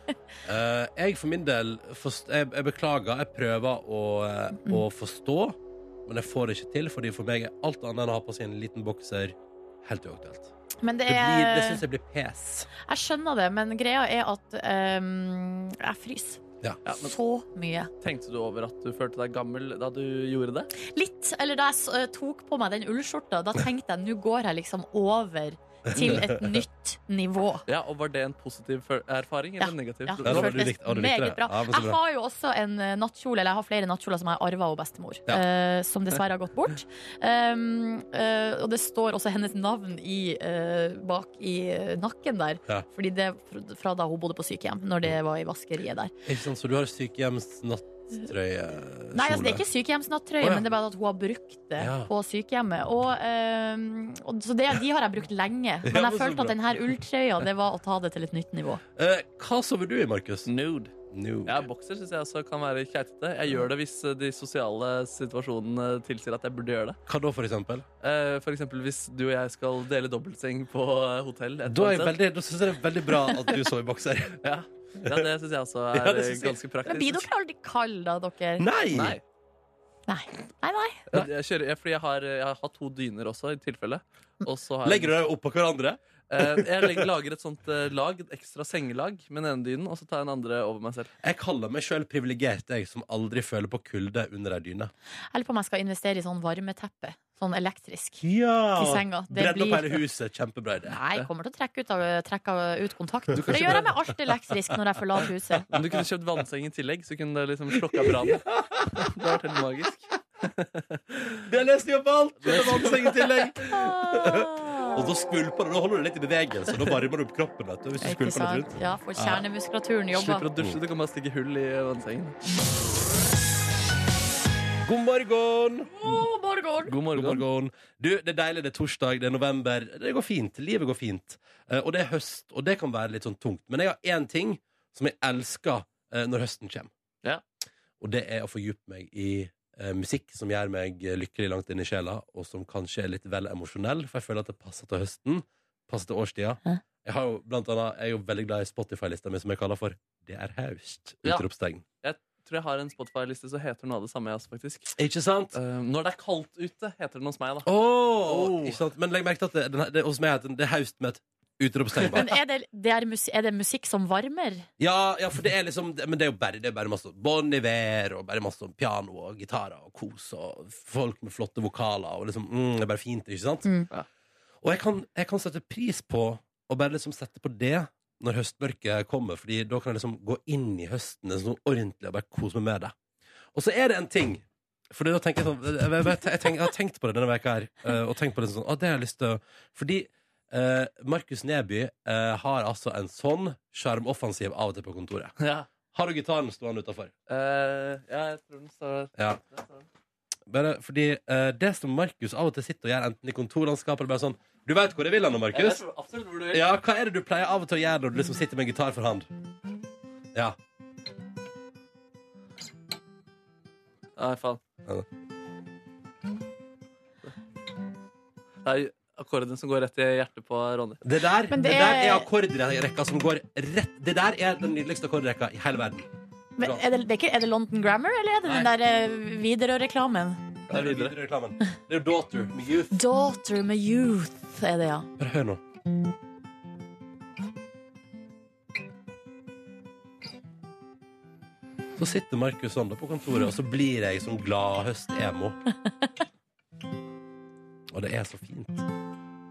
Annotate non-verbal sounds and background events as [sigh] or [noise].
Eh, jeg for min del forst jeg, jeg beklager, jeg prøver å, eh, å forstå, men jeg får det ikke til, fordi for meg er alt annet enn å ha på seg en liten bokser helt uaktuelt. Men det Det, blir, er det syns jeg blir pes. Jeg skjønner det, men greia er at ehm, jeg fryser Ja, men så mye. Tenkte du over at du følte deg gammel da du gjorde det? Litt, eller da jeg s- eh, tok på meg den [laughs] ullskjorta, da tenkte jeg nå går jeg liksom over til et nytt nivå. Ja, Og var det en positiv føl- erfaring Ja. eller en negativ? Ja, Ja, da var du føltes likt- ja, du likte det. meget bra. Ja, men så Jeg bra. har jo også en eh, nattkjole, eller jeg har flere nattkjoler som jeg har arva av bestemor, Ja. eh, som dessverre har gått bort. Um, eh, og det står også hennes navn i, eh, bak i eh, nakken der, Ja. Mm. fordi det er fr- fra da hun bodde på sykehjem, når det var i vaskeriet der. Ikke sant? Så du har sykehjemsnattrøye Nei, altså, det er kjole. ikke sykehjemsnattrøye, Å, ja. men det er bare at hun har brukt det Ja. på sykehjemmet. Og, ehm, og, så det, de har jeg brukt [laughs] lenge. Men men jeg så følte bra. at denne ulltrøya det var å ta det til et nytt [laughs] nivå. Eh, hva sover du i, Markus? Nude. Nude. Ja, Bokser syns jeg også kan være keitete. Jeg gjør det hvis eh, de sosiale situasjonene tilsier at jeg burde gjøre det. Hva da, for eksempel? Eh, For eksempel hvis du og jeg skal dele dobbeltseng på eh, hotell. et Da, er jeg eller annet veldig- da syns jeg det er veldig bra at du sover i bokser. sted. Ja. ja, det syns jeg også [laughs] er Ja, det eh, synes jeg. ganske Men blir praktisk. dere aldri kalde, da, dere? Nei! Nei. Nei. Nei, nei. Jeg, jeg kjører, jeg, fordi jeg har, jeg har to dyner også, i tilfelle. Og så har jeg- Legger du deg oppå hverandre? Eh, Jeg legger- lager et sånt eh, lag, et ekstra sengelag med den ene dynen, og så tar jeg den andre over meg selv. Jeg kaller meg sjøl privilegert, jeg som aldri føler på kulde under ei dyne. Jeg lurer på om jeg skal investere i sånn varmeteppe. Sånn elektrisk. Til Ja! senga. Det Bredd opp blir hele huset. Kjempebra idé. Nei, jeg kommer til å trekke ut, av, trekke ut kontakten. kan For det ikke gjør jeg bare- med alt elektrisk når jeg forlater [laughs] huset. Men du kunne kjøpt vannseng i tillegg, så kunne det liksom slokka brannen. Det var helt magisk. Det er løsningen på alt! Det er vannseng i tillegg. Ah. Og da skvulper du. Da holder du litt i bevegelse. Da varmer du opp kroppen. vet du, hvis du Ikke skvulper litt sant? rundt. Ja, får kjernemuskulaturen jobba. Slipper å dusje, du kan bare stikke hull i vannsengen. God morgen! God morgen! God morgen. God morgen. Du, det er deilig. Det er torsdag, det er november. Det går fint. Livet går fint. Eh, Og det er høst, og det kan være litt sånn tungt. Men jeg har én ting som jeg elsker eh, når høsten kommer. Ja. Og det er å fordype meg i eh, musikk som gjør meg eh, lykkelig langt inn i sjela, og som kanskje er litt vel emosjonell, for jeg føler at det passer til høsten. Passer til årstida. Hæ? Jeg, har jo, blant annet, jeg er jo veldig glad i Spotify-lista mi, som jeg kaller for Det er haust! Ja. Utropstegn. Tror jeg har en Spotify-liste som heter noe av det samme, jeg også, faktisk. Ikke sant? Eh, når det er kaldt ute, heter den hos meg, da. Åh, Oh. Ikke sant? Men legg merke til at det, den her- det, hos meg heter den Det er haust med et utropstegn [laughs] bak. Men er det, det er, musikk, er det musikk som varmer? Ja, ja, for det er liksom det- Men det er jo bare, det er bare masse Bon Iver og bare masse sånn piano og gitarer og kos og folk med flotte vokaler og liksom mm, Det er bare fint, ikke sant? Mm. Ja. Og jeg kan, jeg kan sette pris på å bare liksom sette på det når høstmørket kommer, Fordi da kan jeg liksom gå inn i høsten sånn ordentlig og bare kose meg med det. Og så er det en ting Fordi da tenker jeg sånn Jeg, jeg, vet- jeg, tenker, jeg har tenkt på det denne veka her, eh, og tenkt på det sånn Å, det har jeg lyst til å Fordi eh, Markus Neby eh, har altså en sånn sjarmoffensiv av og til på kontoret. [laughs] Ja. Har du gitaren stående utafor? Eh, ja, jeg tror den står der. Ja. Der står den. Bare fordi eh, det som Markus av og til sitter og gjør, enten i kontorlandskapet eller bare sånn Du veit hvor jeg vil hen nå, Jeg Markus? tror absolutt hvor du vil. Ja, hva er det du pleier av og til å gjøre når du liksom sitter med en gitar for hand? Ja. Nei, faen. Ja. Det er akkorden som går rett i hjertet på Ronny. Det der, Men det det der er er- akkordrekka som går rett Det der er den nydeligste akkordrekka i hele verden. Men er det, det er, ikke, er det London Grammar, eller er det den Nei. der eh, Widerøe-reklamen? Det er videre reklamen. Det er jo Daughter med Youth. Daughter med youth er det, ja. Bare hør nå. Så sitter Markus sånn da på kontoret, og så blir jeg som glad høstemo. Og det er så fint.